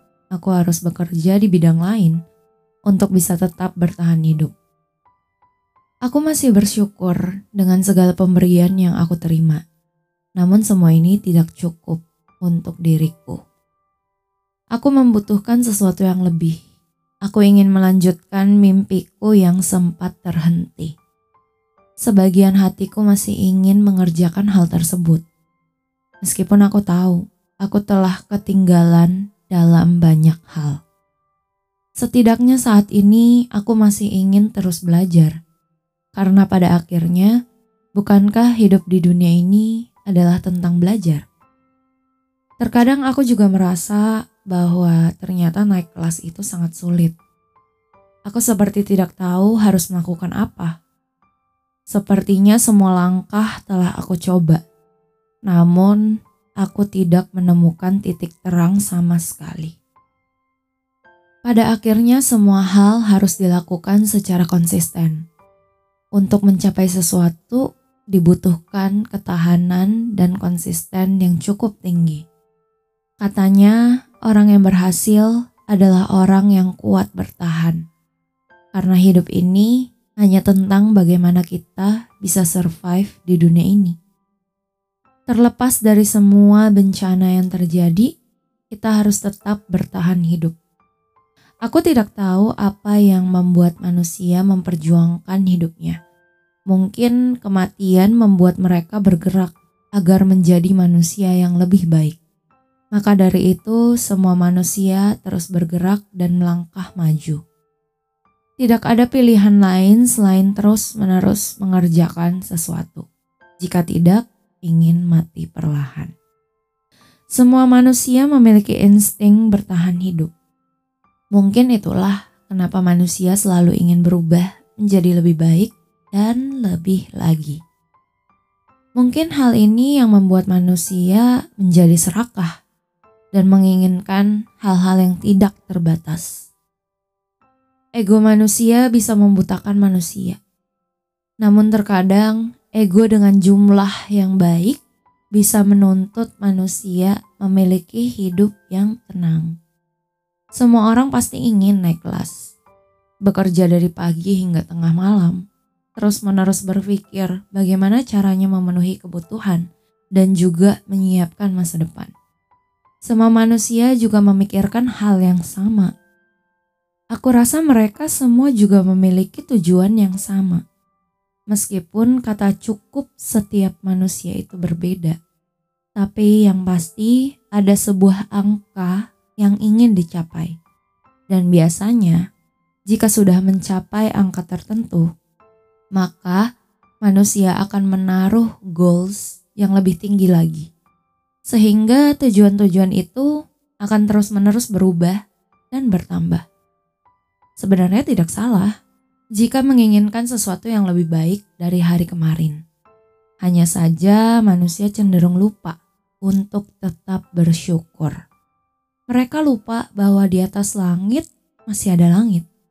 aku harus bekerja di bidang lain untuk bisa tetap bertahan hidup. Aku masih bersyukur dengan segala pemberian yang aku terima. Namun semua ini tidak cukup untuk diriku. Aku membutuhkan sesuatu yang lebih. Aku ingin melanjutkan mimpiku yang sempat terhenti. Sebagian hatiku masih ingin mengerjakan hal tersebut. Meskipun aku tahu aku telah ketinggalan dalam banyak hal. Setidaknya saat ini aku masih ingin terus belajar karena pada akhirnya, bukankah hidup di dunia ini adalah tentang belajar? Terkadang aku juga merasa bahwa ternyata naik kelas itu sangat sulit. Aku seperti tidak tahu harus melakukan apa. Sepertinya semua langkah telah aku coba, namun aku tidak menemukan titik terang sama sekali. Pada akhirnya, semua hal harus dilakukan secara konsisten untuk mencapai sesuatu dibutuhkan ketahanan dan konsisten yang cukup tinggi. Katanya, orang yang berhasil adalah orang yang kuat bertahan. Karena hidup ini hanya tentang bagaimana kita bisa survive di dunia ini. Terlepas dari semua bencana yang terjadi, kita harus tetap bertahan hidup. Aku tidak tahu apa yang membuat manusia memperjuangkan hidupnya. Mungkin kematian membuat mereka bergerak agar menjadi manusia yang lebih baik. Maka dari itu, semua manusia terus bergerak dan melangkah maju. Tidak ada pilihan lain selain terus-menerus mengerjakan sesuatu. Jika tidak, ingin mati perlahan. Semua manusia memiliki insting bertahan hidup Mungkin itulah kenapa manusia selalu ingin berubah menjadi lebih baik dan lebih lagi. Mungkin hal ini yang membuat manusia menjadi serakah dan menginginkan hal-hal yang tidak terbatas. Ego manusia bisa membutakan manusia. Namun terkadang ego dengan jumlah yang baik bisa menuntut manusia memiliki hidup yang tenang. Semua orang pasti ingin naik kelas, bekerja dari pagi hingga tengah malam, terus-menerus berpikir bagaimana caranya memenuhi kebutuhan dan juga menyiapkan masa depan. Semua manusia juga memikirkan hal yang sama. Aku rasa mereka semua juga memiliki tujuan yang sama. Meskipun kata cukup setiap manusia itu berbeda, tapi yang pasti ada sebuah angka yang ingin dicapai. Dan biasanya, jika sudah mencapai angka tertentu, maka manusia akan menaruh goals yang lebih tinggi lagi. Sehingga tujuan-tujuan itu akan terus-menerus berubah dan bertambah. Sebenarnya tidak salah jika menginginkan sesuatu yang lebih baik dari hari kemarin. Hanya saja manusia cenderung lupa untuk tetap bersyukur. Mereka lupa bahwa di atas langit masih ada langit